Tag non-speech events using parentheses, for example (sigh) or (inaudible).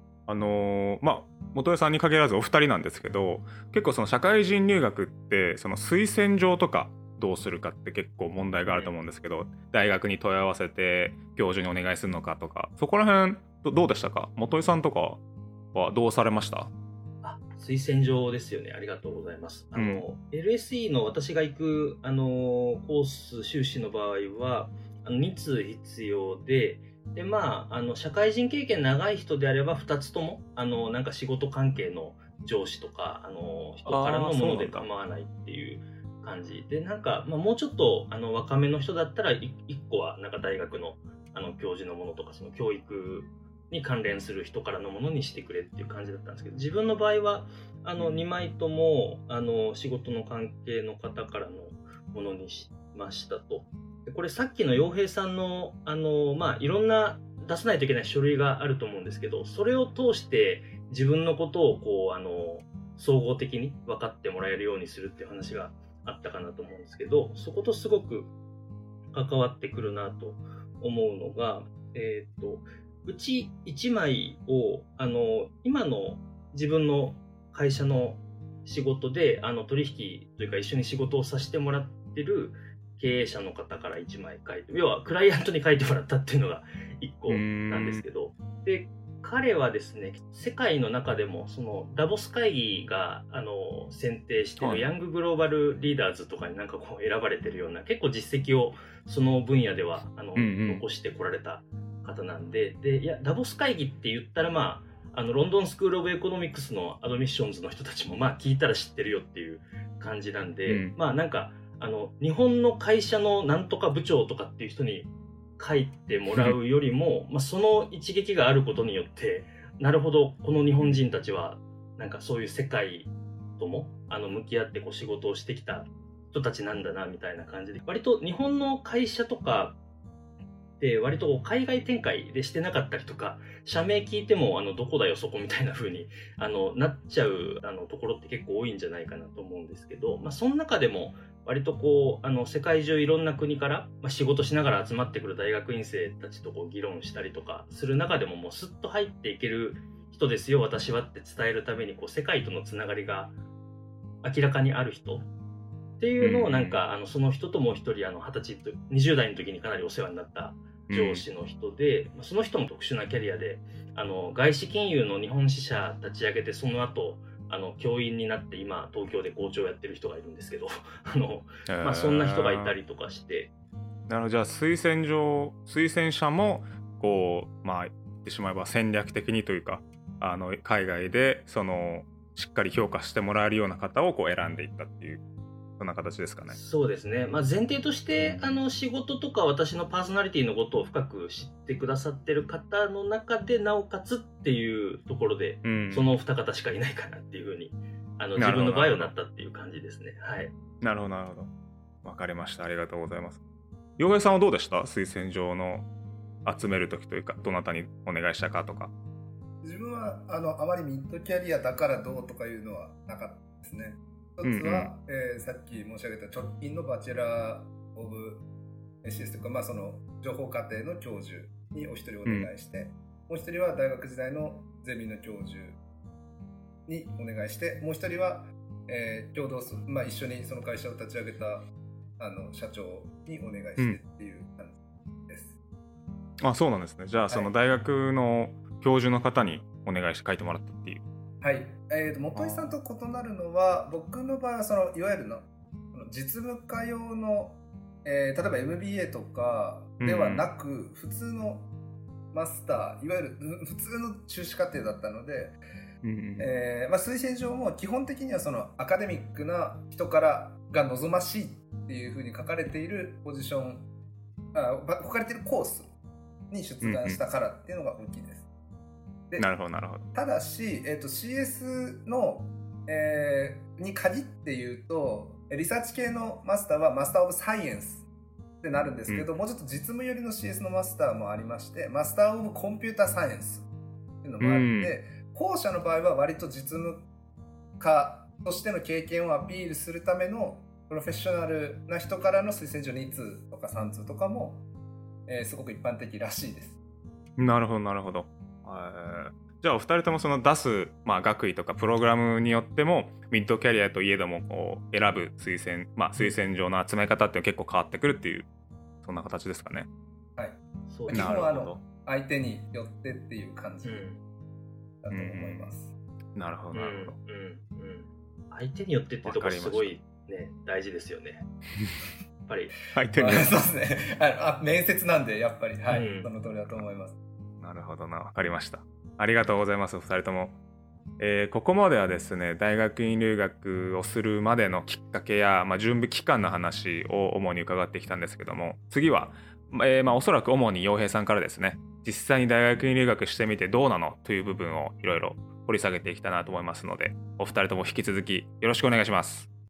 あのー、まあ元江さんに限らずお二人なんですけど結構その社会人入学ってその推薦状とかどうするかって結構問題があると思うんですけど大学に問い合わせて教授にお願いするのかとかそこら辺どうでしたか？元井さんとかはどうされました？推薦状ですよね。ありがとうございます。あの、うん、LSE の私が行く、あの、コース修士の場合は、あの2通必要で、で、まあ、あの、社会人経験長い人であれば2つとも、あの、なんか仕事関係の上司とか、あの、人からのもので構わないっていう感じ。で、なんか、まあ、もうちょっと、あの、若めの人だったら1、1個は、なんか大学の、あの、教授のものとか、その教育に関連する人からのものにしてくれっていう感じだったんですけど自分の場合はあの2枚ともあの仕事の関係の方からのものにしましたと。でこれさっきの洋平さんのあの、まあ、いろんな出さないといけない書類があると思うんですけどそれを通して自分のことをこうあの総合的に分かってもらえるようにするっていう話があったかなと思うんですけどそことすごく関わってくるなと思うのが、えっ、ー、とうち1枚を、あの、今の自分の会社の仕事で、あの、取引というか一緒に仕事をさせてもらってる経営者の方から1枚書いて、要はクライアントに書いてもらったっていうのが (laughs) 1個なんですけど、で、彼はですね、世界の中でも、その、ダボス会議が、あの、選定してるヤンググローバルリーダーズとかになんかこう選ばれてるような、結構実績をその分野では、あの、残してこられた方なんで、で、いや、ダボス会議って言ったら、まあ、あの、ロンドンスクールオブエコノミクスのアドミッションズの人たちも、まあ、聞いたら知ってるよっていう感じなんで、うん、まあ、なんか、あの、日本の会社のなんとか部長とかっていう人に書いてもらうよりも、(laughs) まあ、その一撃があることによって、なるほど、この日本人たちは、なんかそういう世界とも、あの、向き合ってこう仕事をしてきた人たちなんだな、みたいな感じで、割と日本の会社とか、って割と海外展開でしてなかったりとか、社名聞いてもあのどこだよそこみたいな風にあのなっちゃうあのところって結構多いんじゃないかなと思うんですけど、まあ、その中でも割とこうあの世界中いろんな国から、まあ、仕事しながら集まってくる大学院生たちとこう議論したりとかする中でももうスッと入っていける人ですよ私はって伝えるためにこう世界とのつながりが明らかにある人っていうのをなんか、あのその人ともう一人あの20歳と20代の時にかなりお世話になった上司の人で、うん、その人も特殊なキャリアであの外資金融の日本支社立ち上げてその後あの教員になって今東京で校長やってる人がいるんですけど (laughs) あの、まあ、そんな人がいたりとかして。なるほど。じゃあ推薦状推薦者もこうまあ言ってしまえば戦略的にというかあの海外でそのしっかり評価してもらえるような方をこう選んでいったっていうそんな形ですかね。そうですね。まあ、前提として、あの、仕事とか私のパーソナリティのことを深く知ってくださってる方の中で、なおかつっていうところで、うん、その二方しかいないかなっていうふうに、あの、自分の場合はなったっていう感じですね。はい。なるほど、なるほど。わかりました。ありがとうございます。洋平さんはどうでした？推薦状の集める時というか、どなたにお願いしたかとか。自分は、あの、あまりミッドキャリアだからどうとかいうのはなかったですね。一つは、うんうん、えー、さっき申し上げた直近のバチェラー・オブ・ CS というか、まあ、その情報課程の教授にお一人お願いして、うん、もう一人は大学時代のゼミの教授にお願いしてもう一人は、えー、共同す、まあ、一緒にその会社を立ち上げたあの社長にお願いしてっていう感じです。うん、あそうなんですねじゃあ、その大学の教授の方にお願いして書いてもらったっていう。はい、えーと、元井さんと異なるのは僕の場合はそのいわゆるの実務家用の、えー、例えば MBA とかではなく、うん、普通のマスターいわゆる (laughs) 普通の修士課程だったので、うん、えー、まあ、推薦状も基本的にはそのアカデミックな人からが望ましいっていうふうに書かれているポジションあ書かれているコースに出願したからっていうのが大きいです。なるほどなるほどただし、えーと、CS の、えー、に限って言うとリサーチ系のマスターはマスター・オブ・サイエンスってなるんですけど、うん、もうちょっと実務寄りの CS のマスターもありましてマスター・オブ・コンピューター・サイエンスっていうのもあって、うん、後者の場合は割と実務家としての経験をアピールするためのプロフェッショナルな人からの推薦状2通とか3通とかも、えー、すごく一般的らしいです。なるほどなるほど。じゃあお二人ともその出す、まあ、学位とかプログラムによってもミッドキャリアといえどもこう選ぶ推薦、まあ、推薦状の集め方って結構変わってくるっていうそんな形ですかね。はい。そう基本はあの相手によってっていう感じだと思います。うん、なるほどなるほど、うんうん。相手によってってとこすごいね大事ですよね。やっぱり。(laughs) 相手に (laughs) そうですね。あ面接なんでやっぱり。はい、その通りだと思います。なるほどな。わかりました。ありがとうございます、お二人とも。えー、ここまではですね、大学院留学をするまでのきっかけや、まあ、準備期間の話を主に伺ってきたんですけども、次は、えー、まあ、おそらく主に洋平さんからですね、実際に大学院留学してみてどうなの？という部分をいろいろ掘り下げていきたいなと思いますので、お二人とも引き続きよろしくお願いします。